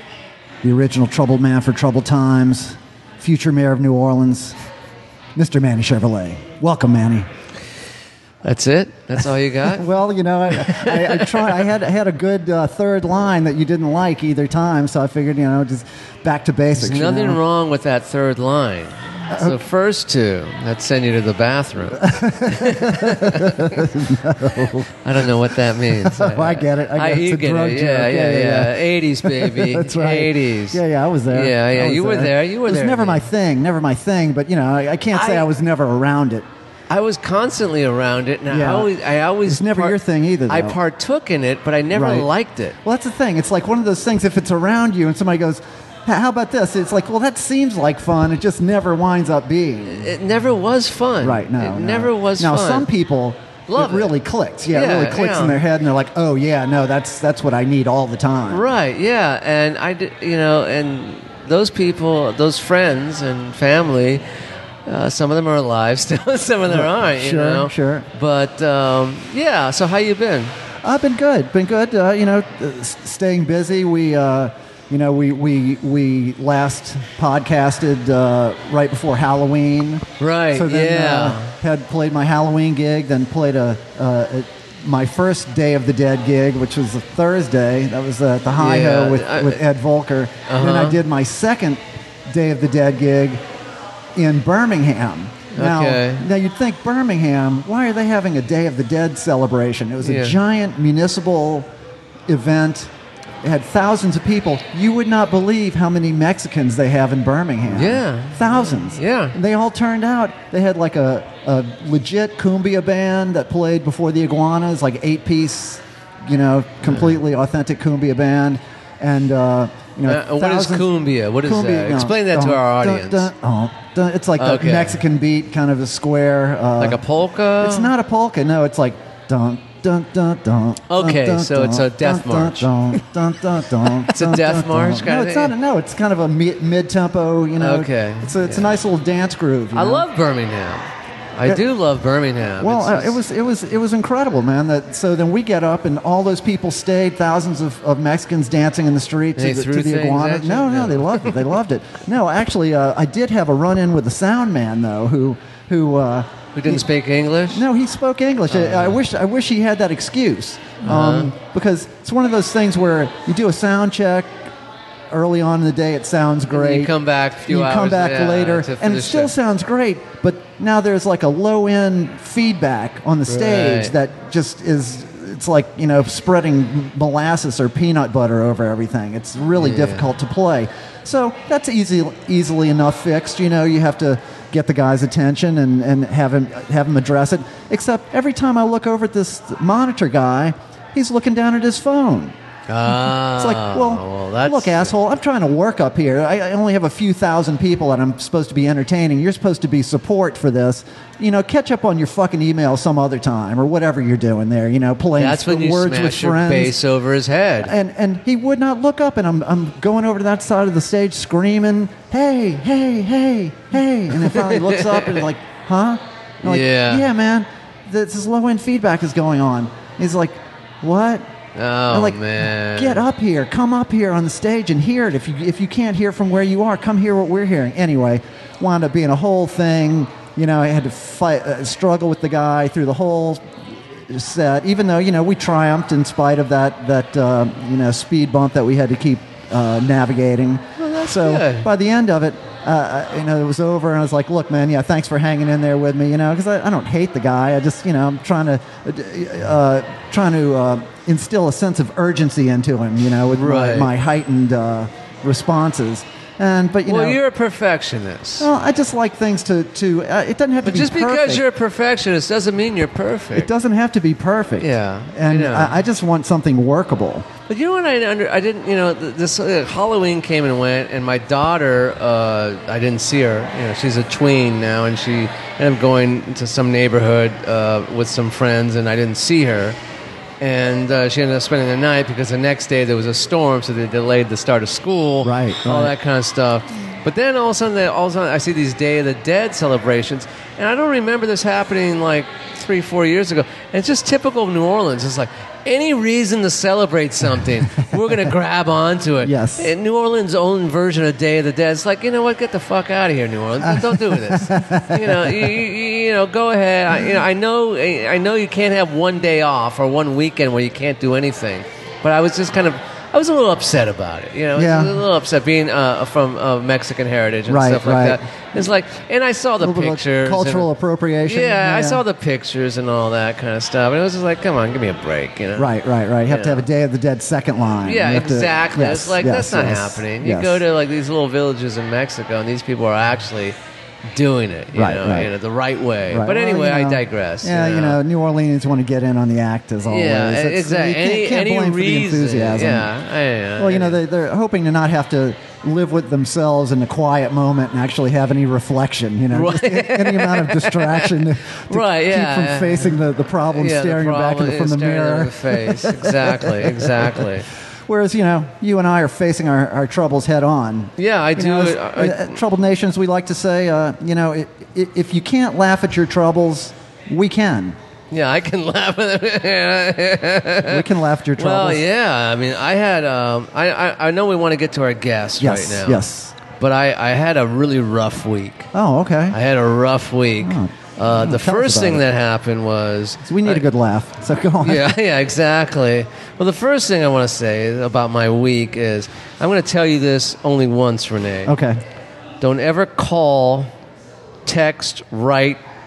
the original troubled man for troubled times, future mayor of New Orleans, Mr. Manny Chevrolet. Welcome, Manny. That's it. That's all you got. Well, you know, I, I, I, try, I had I had a good uh, third line that you didn't like either time, so I figured, you know, just back to basics. There's you nothing know? Uh, wrong with that third line. It's the first two that send you to the bathroom. I don't know what that means. Oh, I get it. I get it. you It's a drug Yeah, joke. yeah, Yeah, yeah, yeah, yeah. 80s, baby. That's right. 80s. Yeah, yeah, I was there. Yeah, yeah, I was you were there, you were it was there, never my yeah. thing, never my thing. But you know, I, I can't say I, I- was never around it. I was constantly around it, and Yeah. I always, I always It's never your thing either, I though. partook in it, but I never Right. liked it. Well, that's the thing. It's like one of those things. If it's around you and somebody goes, "H- "How about this?" It's like, well, that seems like fun. It just never winds up being. It never was fun. Right now, it never was Now, fun. some people. Love it it. really clicks. Yeah, it Yeah, really clicks yeah. in their head, and they're like, "Oh yeah, no, that's that's what I need all the time." Right. Yeah. And I did. You know. And those people, those friends and family, uh, some of them are alive still. some of them aren't. You Sure, know? sure. But um, yeah. So how you been? I've Uh, been good. Been good. Uh, you know, uh, s- staying busy. We, uh, you know, we we we last podcasted uh, right before Halloween. Right, So then, yeah. Uh, had played my Halloween gig, then played a. Uh, a my first Day of the Dead gig, which was a Thursday, that was uh, at the Hi Ho Yeah, with, I- with Ed Volker. And then I Uh-huh. did my second Day of the Dead gig in Birmingham. Now, Okay. now you'd think Birmingham, why are they having a Day of the Dead celebration? It was a Yeah. giant municipal event. It had thousands of people. You would not believe how many Mexicans they have in Birmingham. Yeah. Thousands. Yeah. And they all turned out. They had like a, a legit cumbia band that played before the iguanas, like eight piece, you know, completely authentic cumbia band. And, uh, you know, Uh, what is thousands- cumbia? What is that? Explain that to dun, our dun, audience. dun, oh, dun. it's like the Okay. Mexican beat, kind of a square. Uh, Like a polka? It's not a polka. No, it's like dun dun dun dun. dun, Okay, dun, so it's dun, a death dun, march. Dun, dun, dun, dun, It's a dun, death dun, march dun. No, kinda it's not. A, thing? no, it's kind of a mid tempo. You know. Okay, It's a, it's a yeah. nice little dance groove. you I know? love Birmingham. I Yeah. do love Birmingham. Well, It's uh, just- it was it was it was incredible, man. That so then we get up and all those people stayed, thousands of, of Mexicans dancing in the street to They the, threw to the things iguana. at you? No, no, No. they loved it. They loved it. No, actually, uh, I did have a run in with the sound man though, who who. Uh, Who didn't speak English? Oh. no, he spoke English. I, I wish I wish he had that excuse Uh-huh. um, because it's one of those things where you do a sound check early on in the day. It sounds great. You come back a few you hours. come back yeah, later, to and it finish still it. sounds great. But now there's like a low end feedback on the stage Right. that just is. It's like you know spreading molasses or peanut butter over everything. It's really Yeah. difficult to play. So that's easy, easily enough fixed. You know, you have to get the guy's attention and, and have him have him address it. Except every time I look over at this monitor guy, he's looking down at his phone. Ah, It's like, well, that's, look, asshole, I'm trying to work up here. I, I only have a few thousand people that I'm supposed to be entertaining. You're supposed to be support for this. You know, catch up on your fucking email some other time or whatever you're doing there. You know, playing That's when you words with smash your friends. bass over his head. And and he would not look up, and I'm I'm going over to that side of the stage screaming, hey, hey, hey, hey, and then finally looks up and like, huh? I'm like, Yeah. yeah, man, this is low end feedback is going on. He's like, what? oh I'm like, man, get up here, come up here on the stage and hear it. If you if you can't hear from where you are, come hear what we're hearing. Anyway, wound up being a whole thing. You know, I had to fight, uh, struggle with the guy through the whole set. Even though you know we triumphed in spite of that that uh, you know speed bump that we had to keep uh, navigating. so good. by the end of it. Uh, I- you know, it was over, and I was like, "Look, man, yeah, thanks for hanging in there with me." You know, because I, I don't hate the guy. I just, you know, I'm trying to, uh, uh, trying to uh, instill a sense of urgency into him. You know, with Right. my, my heightened uh, responses. And but you well, know, you're a perfectionist. well, I just like things to to. Uh, it doesn't have to But be just because perfect. you're a perfectionist doesn't mean you're It perfect. doesn't have to be perfect. Yeah, and I know. I, I just want something workable. but you know what? I under, I didn't. You know, th- this uh, Halloween came and went, and my daughter, uh, I didn't see her. You know, she's a tween now, and she ended up going to some neighborhood uh, with some friends, and I didn't see her. And uh, she ended up spending the night because the next day there was a storm, so they delayed the start of school. Right, all right. that kind of stuff. But then all of a sudden, they, all of a sudden, I see these Day of the Dead celebrations, and I don't remember this happening like three, four years ago. And it's just typical of New Orleans. It's like any reason to celebrate something, we're going to grab onto it. Yes. And New Orleans' own version of Day of the Dead. It's like, you know what? Get the fuck out of here, New Orleans. Don't do this. you know, you, you you know, go ahead. I, you know, I know, I know you can't have one day off or one weekend where you can't do anything. But I was just kind of, I was a little upset about it. You know, Yeah. I was a little upset being uh, from uh, Mexican heritage and Right, stuff like right. that. It's like, and I saw the little bit of pictures. cultural and- appropriation. Yeah, Yeah, I yeah. saw the pictures and all that kind of stuff. And it was just like, come on, give me a break, you know? Right, right, right. You have to Yeah. have a Day of the Dead second line. Yeah, You have to- exactly. yes, it's like, yes, that's not yes, happening. yes. You go to like these little villages in Mexico and these people are actually doing it, you, Right, know, right. you know, the right way. Right. But Well, anyway, you know, I digress. Yeah, you know, New Orleans want to get in on the act as always. Yeah, It's- you exactly. can't- Any, can't any blame for the reason. enthusiasm. Yeah, I- yeah. Well, you know, they, they're hoping to not have to live with themselves in a quiet moment and actually have any reflection, you know, just Right. any amount of distraction to, to Right, keep yeah, from yeah. facing the, the problem yeah, staring the problem back in the, from is the staring them mirror. in the face. Exactly, exactly. Whereas, you know, you and I are facing our, our troubles head on. Yeah, I You do. know, as- I- uh, troubled nations, we like to say, uh, you know, i i if you can't laugh at your troubles, we can. yeah, I can laugh at it. We can laugh at your troubles. well, yeah. I mean, I had. Um, I, I I know we want to get to our guest Yes, right now. yes. But I I had a really rough week. Oh, okay. I had a rough week. Oh. Uh, the tell us first about thing it. that happened was so we need a good laugh. So go on. yeah, yeah, exactly. Well, the first thing I want to say about my week is I'm going to tell you this only once, Renee. Okay. Don't ever call, text, write,